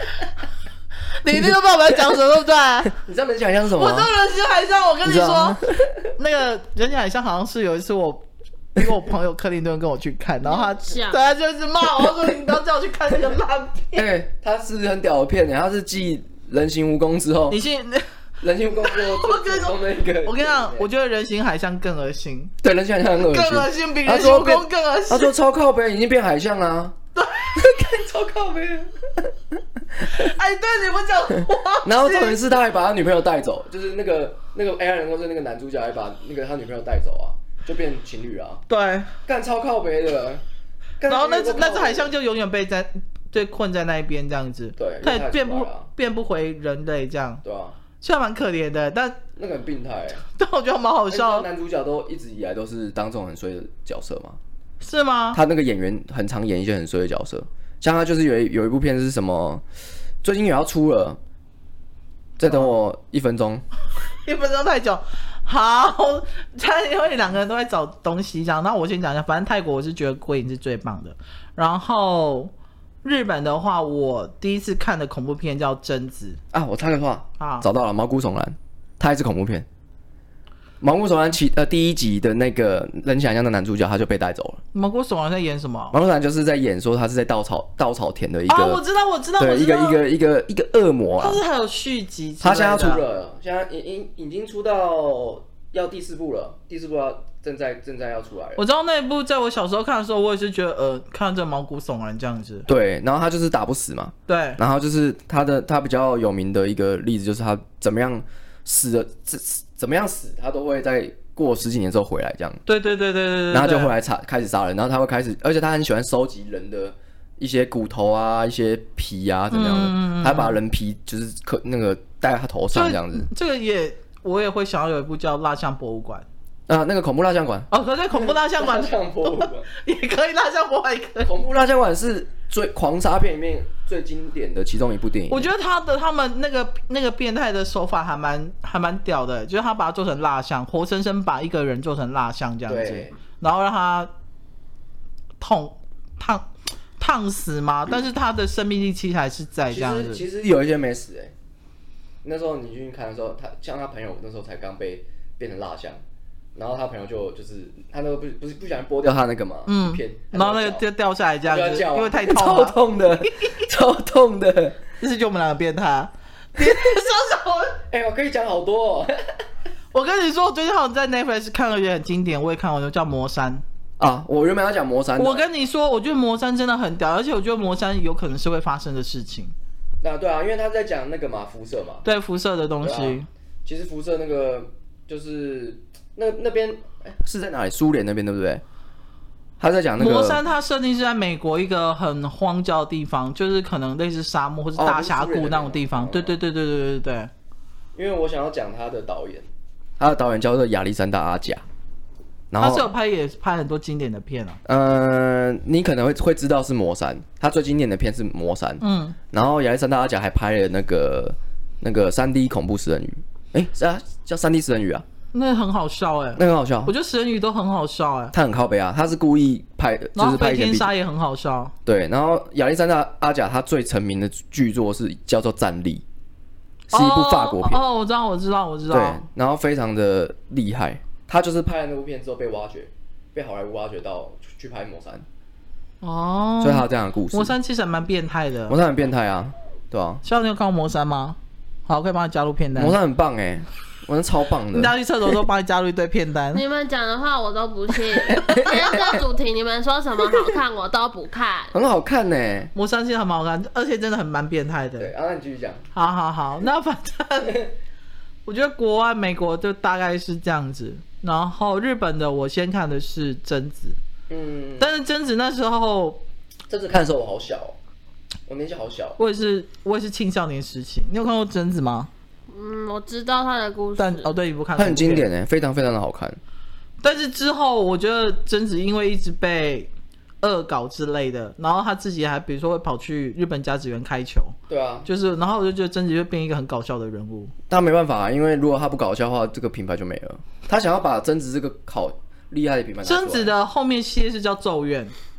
你一定都不知道我在讲什么，对不 对？你知道人形海象是什么我这吗？ 人形海象，我跟你你知道说吗，那个人形海象好像是有一次我因为我朋友克林顿跟我去看，然后他你有讲他就是骂我，他说你不要叫我去看那个烂 片。哎，他是很屌的片呢，欸他是继《人形蜈蚣》之后，你信？ 《人形蜃蚣》之后我最跟你成说功的一个。 我跟你讲，我觉得人形海象更恶心，对人形好像很恶更心，恶心比他人形说蜈变蚣更恶他心。说超靠北已经变海象啦、对，超靠北。哎，对，你不讲话。 然后重点是他还把他女朋友带走， 就是那个那个 AI 人公司那个男主角还把那个他女朋友带走啊，就变情侣啊，对，干超靠北的。干然后那超只靠北那只海象就永远被在对困在那一边这样子，对它因为也它变很不快啊变不回人类这样，对啊，虽然蛮可怜的，但那个很病态、欸。但我觉得蛮好好笑，男主角都一直以来都是当这种很衰的角色嘛。是吗？他那个演员很常演一些很衰的角色，像他就是有一有一部片是什么，最近也要出了，再等我一分钟。一分钟太久。好，他因为两个人都在找东西这样，那我先讲一下，反正泰国我是觉得鬼影是最棒的，然后日本的话，我第一次看的恐怖片叫《贞子啊，我插个话，》啊，找到了《毛骨悚然》，它还是恐怖片。《毛骨悚然其》呃第一集的那个人想象的男主角他就被带走了。蘑菇手王在演什么？毛骨悚然就是在演说他是在稻草稻草田的一个，哦啊，我知道，我知道，我对知一个道，一个一个一个恶魔他啊是。还有续集之类的，他现在要出了，现在已已已经出到要第四部了，第四部要正在正在要出来了。我知道那一部，在我小时候看的时候，我也是觉得呃，看着毛骨悚然这样子。对，然后他就是打不死嘛，对，然后就是他的他比较有名的一个例子，就是他怎么样死的，怎怎么样死，他都会在过十几年之后回来这样，对对对对对对。然后他就对会来杀开始杀人，然后他会开始，而且他很喜欢收集人的一些骨头啊、一些皮啊怎么样的，他把人皮就是刻那个戴在他头上这样子。这个也我也会想要有一部叫《蜡像博物馆啊，那个恐怖蜡像馆，》哦，可是恐怖蜡像 馆像博物馆，也可以，蜡像博物馆也可以。恐怖蜡像馆是最狂杀片里面最经典的其中一部电影。我觉得他的他们那个那个变态的手法还蛮还蛮屌的，就是他把它做成蜡像，活生生把一个人做成蜡像这样子对，然后让他痛烫烫死嘛，但是他的生命力其实还是在这其样实子。其实有一些没死哎、那时候你去看的时候，他像他朋友那时候才刚被变成蜡像，然后他朋友就就是他那个不不是不小心剥掉他那个嘛，嗯片，然后那个就就掉下来这样要子，叫啊，因 为太痛超了。痛的，超痛的。 这是就我们两个变态啊。你说什么？哎、我可以讲好多、 哦、我跟你说，我最近好像在 Netflix 看了一个很经典，我也看完了，叫《魔山》。啊！我原本要讲魔山的，我跟你说，我觉得《魔山》真的很屌，而且我觉得《魔山》有可能是会发生的事情，啊对啊，因为他在讲那个嘛辐射嘛，对辐射的东对西啊。其实辐射那个就是那那边、哎是在哪里？苏联那边对不对？他在讲那个魔山它设定是在美国一个很荒郊的地方，就是可能类似沙漠或是哦大峡谷那种地哦方。对对对对对对对。因为我想要讲他的导演，他的导演叫做亚历山大阿贾，然他是有后拍也拍很多经典的片啊。呃，你可能会会知道是魔山，他最经典的片是魔山，嗯，然后亚历山大阿贾还拍了那个那个三 D 恐怖食人鱼，诶，是啊，叫三 D 食人鱼啊，那很好笑哎、那个很好笑啊我，觉得食人鱼都很好笑哎、他很靠背啊，他是故意拍，然就后是拍飞一点天比鲨也很好笑。对，然后亚历山大阿贾他最成名的剧作是叫做《战力》，是一部法国片，哦。哦，我知道，我知道，我知对道。，然后非常的厉害。他就是拍了那部片之后被挖掘，被好莱坞挖掘到去去拍《魔山》，哦，所以他有这样的故事。魔山其实还蛮变态的魔。山很变态啊，对啊，希望你有看过魔山吗？好，我可以帮你加入片单。魔山很棒哎、魔山超棒啊你等下的。去厕所的时候帮你加入一堆片单。你们讲的话我都不信，今天这个主题你们说什么好看我都不看。很好看呢、魔山其实很好看，而且真的很蛮变态的。啊，那你继续讲。好好好，那反正我觉得国外美国就大概是这样子，然后日本的我先看的是贞子，嗯，但是贞子那时候这次看的时候我好小、哦，我年纪好小。哦我也是我也是青少年时期，你有看过贞子吗？嗯，我知道他的故但事。哦对，你不看，它很经典哎、非常非常的好看。但是之后，我觉得贞子因为一直被恶搞之类的，然后他自己还比如说会跑去日本甲子园开球，对啊，就是，然后我就觉得贞子就变一个很搞笑的人物。他没办法、啊，因为如果他不搞笑的话，这个品牌就没了。他想要把贞子这个好厉害的品牌拿出来。贞子的后面系列是叫《咒怨》，